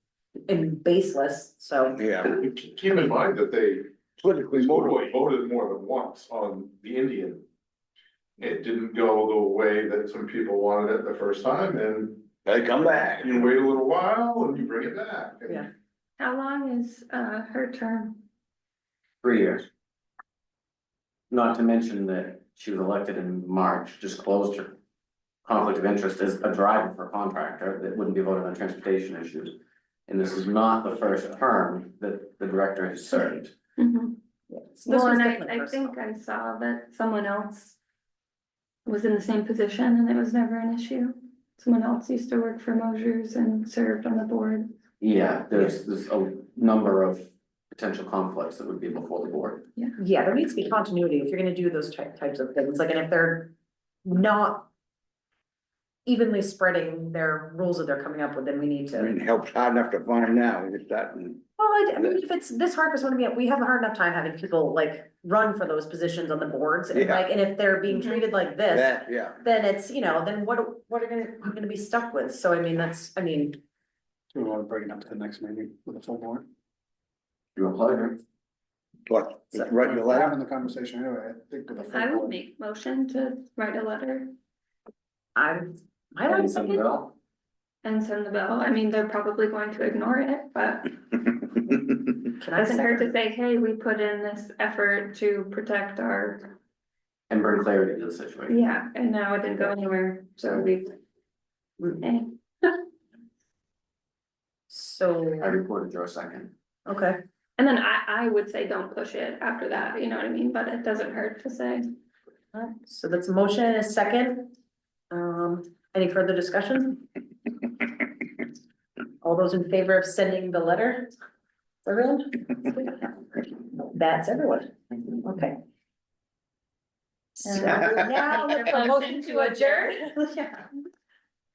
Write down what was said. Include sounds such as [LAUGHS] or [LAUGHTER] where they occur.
and baseless, so. Yeah, Keep in mind that they politically voted, motivated. voted more than once on the Indian. It didn't go the way that some people wanted it the first time, and They come back. you wait a little while and you bring it back. and Yeah. How long is uh her term? Three years. Not to mention that she was elected in March, just closed her conflict of interest as a driver for a contractor that wouldn't be voted on transportation issues. And this is not the first term that the director has served. This Mm-hmm. Well, was and definitely I I personal. think I saw that someone else. Was in the same position and it was never an issue. Someone else used to work for Mosers and served on the board. Yeah, there's, there's a number of potential conflicts that would be before the board. Yeah, there needs to be continuity if you're gonna do those type, types of things, like, and if they're not evenly spreading their rules that they're coming up with, then we need I to. mean, helps hard enough to find now, it's that, and Well, I, I mean, if it's this hard for someone to be, we have a hard enough time having people like run for those positions on the boards and Yeah. like, and if they're Mm-hmm. being treated like this, that, yeah. then it's, you know, then what, what are gonna, we're gonna be stuck with? So I mean, that's, I mean, Do we wanna bring it up to the next meeting with a full board? Your pleasure. Plus, it's right in the We're left. Having the conversation anyway, I think. with a full I would board. make motion to write a letter I'm, I like Anything something. else? and send the bill. I mean, they're probably going to ignore it, [LAUGHS] [LAUGHS] but [LAUGHS] Can I doesn't hurt to second? say, hey, we put in this effort to protect our. And bring clarity to the situation. Yeah, and now it didn't go anywhere, so we. Mm. Eh. I So, recorded your second. okay, And then I, I would say don't push it after that, you know what I mean, but it doesn't hurt to say. alright, so that's a motion and a second. Um, any further discussion? All those in favor of sending the letter? Everyone? That's everyone, okay. And now [LAUGHS] look for a motion to adjourn. [LAUGHS] Yeah.